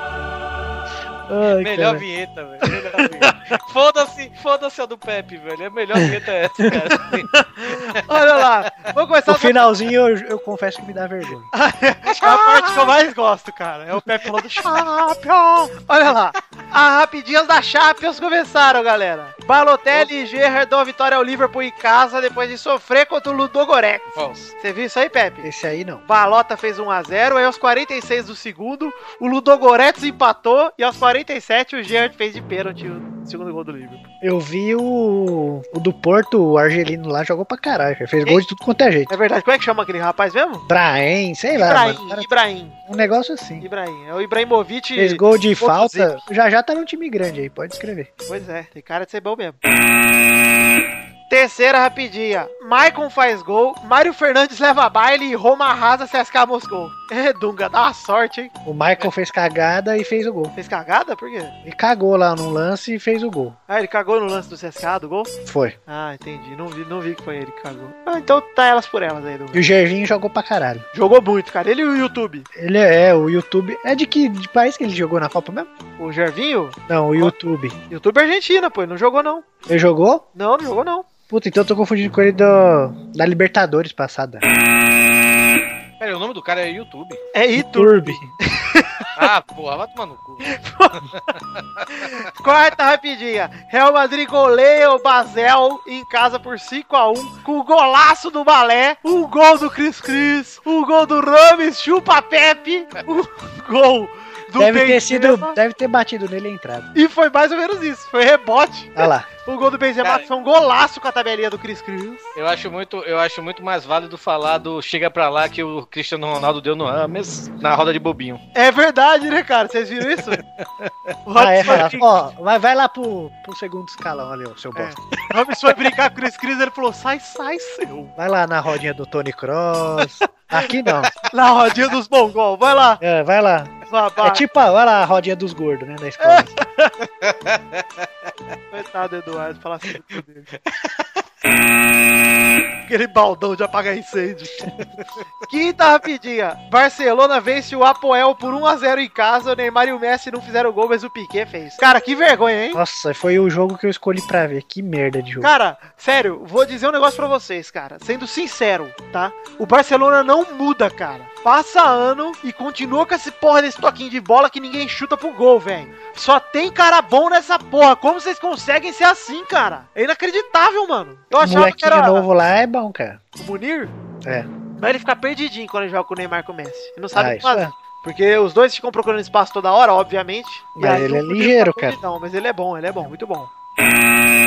Ai, Melhor cara. vinheta, velho. Melhor vinheta. Foda-se, foda-se a do Pepe, velho. É a melhor vinheta essa, cara. Olha lá, vamos Tá começar O com finalzinho eu, eu confesso que me dá vergonha. a parte que eu mais gosto, cara. É o Pepe falando Champions. Olha lá, as rapidinhas da Champions começaram, galera. Balotelli e Gerrard dão a vitória ao Liverpool em casa depois de sofrer contra o Ludogorets. Falso. Você viu isso aí, Pepe? Esse aí não. Balota fez 1x0, aí aos 46 do segundo, o Ludogorets empatou e aos 47 o Gerard fez de pênalti o segundo gol do Liverpool. Eu vi o, o do Porto, o argelino lá, jogou pra caralho. cara. Fez gol de tudo quanto é jeito. É verdade, como é que chama aquele rapaz mesmo? Braen, sei lá, Ibrahim, mano. Cara, Ibrahim, Um negócio assim. Ibrahim. É o Ibrahimovic. Fez gol de outro falta. Já já tá num time grande aí, pode escrever. Pois é, tem cara de ser bom mesmo. Terceira rapidinha. Maicon faz gol, Mário Fernandes leva baile e Roma arrasa CSK Moscou. É, Dunga, dá uma sorte, hein? O Michael fez cagada e fez o gol. Fez cagada? Por quê? Ele cagou lá num lance e fez o gol. Ah, ele cagou no lance do CSK, do gol? Foi. Ah, entendi. Não vi, não vi que foi ele que cagou. Ah, então tá elas por elas aí, Dunga. E o Gervinho jogou pra caralho. Jogou muito, cara. Ele e o YouTube. Ele é, o YouTube. É de que de país que ele jogou na Copa mesmo? O Gervinho, Não, o YouTube. YouTube Argentina, pô. Ele não jogou, não. Ele jogou? Não, não jogou, não. Puta, então eu tô confundindo com ele do, da Libertadores passada. Pera, o nome do cara é YouTube. É YouTube. Turbi. Ah, porra, vai tomar no cu. Quarta rapidinha. Real Madrid goleia o Basel em casa por 5x1. Com o golaço do balé. Um gol do Cris Cris. Um gol do Rames. Chupa Pepe. Um gol. do deve ter Benzema. sido. Deve ter batido nele a entrada. E foi mais ou menos isso. Foi rebote. Olha lá. O gol do Benzema Cara. foi um golaço com a tabelinha do Cris Cris. Eu acho muito, eu acho muito mais válido falar do chega pra lá que o Cristiano Ronaldo deu no Rames na roda de bobinho. É verdade, né, cara? Vocês viram isso? O Ah, é, Ramos fala, foi, ó, vai, vai lá pro, pro segundo escalão ali, É. ô, seu bosta. o Ramos foi brincar com o Cris Cris ele falou: sai, sai, seu. Vai lá na rodinha do Tony Cross. Aqui não. Na rodinha dos mongol. Vai lá, É, vai lá. babá. É tipo, a- vai lá a rodinha dos gordos, né? Da escola. É. Coitado do Eduardo, falar assim do dele. Aquele baldão de apagar incêndio. Quinta rapidinha. Barcelona vence o Apoel por 1x0 em casa. O Neymar e o Messi não fizeram gol, mas o Piquet fez. Cara, que vergonha, hein? Nossa, foi o jogo que eu escolhi pra ver. Que merda de jogo. Cara, sério, vou dizer um negócio pra vocês, cara. Sendo sincero, tá? O Barcelona não muda, cara. Passa ano e continua com esse porra desse toquinho de bola que ninguém chuta pro gol, velho. Só tem cara bom nessa porra. Como vocês conseguem ser assim, cara? É inacreditável, mano. Eu O achava que molequinho era novo lá é bom, cara. o Munir. É. Mas ele fica perdidinho quando ele joga com o Neymar e com o Messi. Ele não Ah, sabe o que isso fazer. é. Porque os dois ficam procurando espaço toda hora, obviamente. E Mas aí ele é o Rodrigo ligeiro, tá cara. Não, mas ele é bom, ele é bom, muito bom.